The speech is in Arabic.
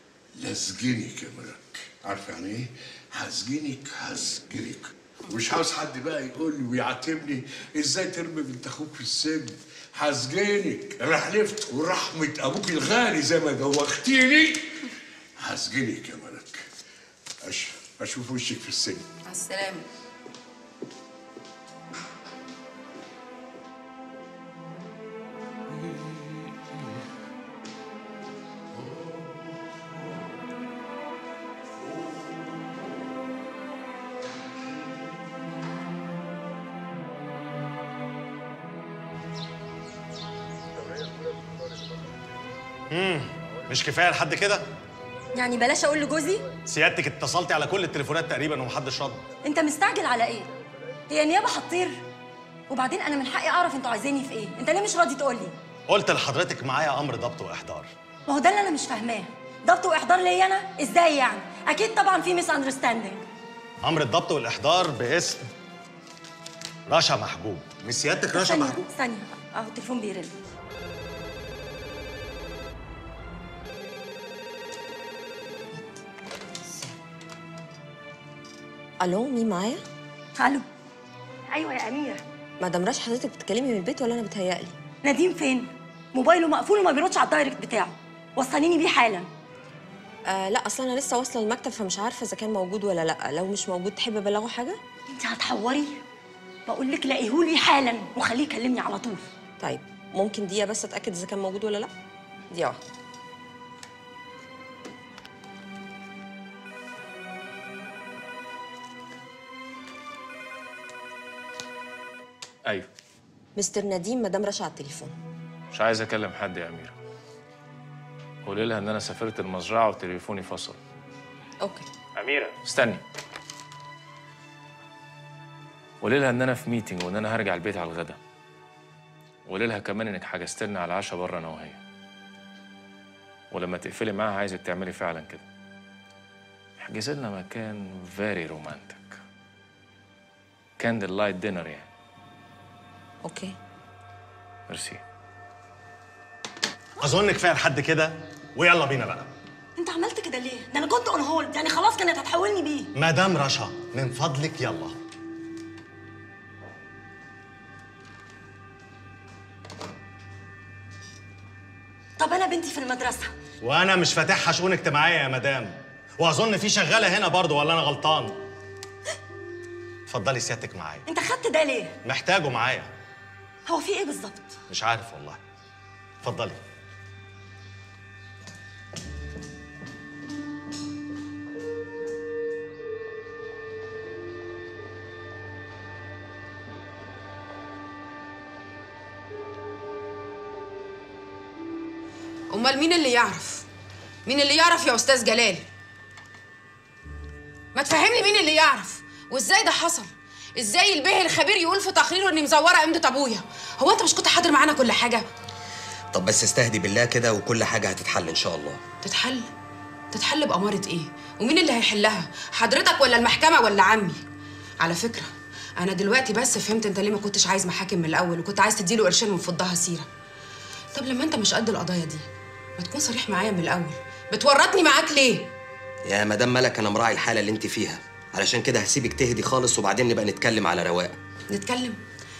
لازجنك يا ملك. عارفة يعني إيه؟ هسجنك هسجنك مش عاوز حد بقى يقول لي ويعاتبني إزاي ترمي بنت أخوك في السجن. هسجنك أنا حلفت ورحمة أبوك الغالي زي ما دوختيني هسجنك يا ملك. أشوف وشك في السجن. مع السلامة. مش كفاية لحد كده؟ يعني بلاش أقول لجوزي؟ سيادتك اتصلتي على كل التليفونات تقريبا ومحدش رد. أنت مستعجل على إيه؟ هي نيابة هتطير وبعدين أنا من حقي أعرف أنتوا عايزيني في إيه. أنت ليه مش راضي تقول لي؟ قلت لحضرتك معايا أمر ضبط وإحضار. ما هو ده اللي أنا مش فاهماه. ضبط وإحضار ليا أنا؟ إزاي يعني؟ أكيد طبعا في ميس اندرستاندينج أمر الضبط والإحضار باسم رشا محجوب مش سيادتك رشا محجوب ثانية. أهو التليفون بيرن. ألو مين معايا؟ ألو. أيوه يا أميرة. مدام رش حضرتك بتتكلمي من البيت ولا أنا بتهيألي؟ نديم فين؟ موبايله مقفول وما بيردش على الدايركت بتاعه. وصليني بيه حالا. آه لا أصل أنا لسه واصلة المكتب فمش عارفة إذا كان موجود ولا لأ. لو مش موجود تحب أبلغه حاجة؟ أنت هتحوري؟ بقول لك لاقيهولي حالا وخليه يكلمني على طول. طيب ممكن دقيقة بس أتأكد إذا كان موجود ولا لأ؟ دقيقة واحدة. أيوه. مستر نديم مدام رشا على التليفون. مش عايز أكلم حد يا أميرة. قولي لها إن أنا سافرت المزرعة وتليفوني فصل. أوكي. أميرة. استني. قولي لها إن أنا في ميتنج وإن أنا هرجع البيت على الغدا. وقولي لها كمان إنك حجزت لنا على العشاء بره أنا وهي. ولما تقفلي معاها عايزك تعملي فعلا كده. احجزي لنا مكان فيري رومانتك كاندل لايت دينر يعني. أوكي. ميرسي. أظن كفاية لحد كده. ويلا بينا بقى. أنت عملت كده ليه؟ ده أنا كنت اون هولد يعني خلاص كانت هتحولني بيه. مدام رشا من فضلك يلا. طب أنا بنتي في المدرسة. وأنا مش فاتحها شؤون اجتماعية يا مدام. وأظن في شغالة هنا برضه ولا أنا غلطان؟ اتفضلي سيادتك معايا. أنت خدت ده ليه؟ محتاجه معايا. هو في إيه بالظبط؟ مش عارف والله. اتفضلي. أمال مين اللي يعرف؟ مين اللي يعرف يا أستاذ جلال؟ ما تفهمني مين اللي يعرف؟ وإزاي ده حصل؟ إزاي البيه الخبير يقول في تقريره إني مزورة امضه أبويا؟ هو أنت مش كنت حاضر معانا كل حاجة؟ طب بس استهدي بالله كده وكل حاجة هتتحل إن شاء الله. تتحل؟ تتحل بأمارة إيه؟ ومين اللي هيحلها؟ حضرتك ولا المحكمة ولا عمي؟ على فكرة أنا دلوقتي بس فهمت أنت ليه ما كنتش عايز محاكم من الأول وكنت عايز تديله قرشين ومفضها سيرة. طب لما أنت مش قد القضايا دي ما تكون صريح معايا من الأول. بتورطني معاك ليه؟ يا مدام ملك أنا مراعي الحالة اللي أنت فيها. علشان كده هسيبك تهدي خالص وبعدين نبقى نتكلم على رواق. نتكلم؟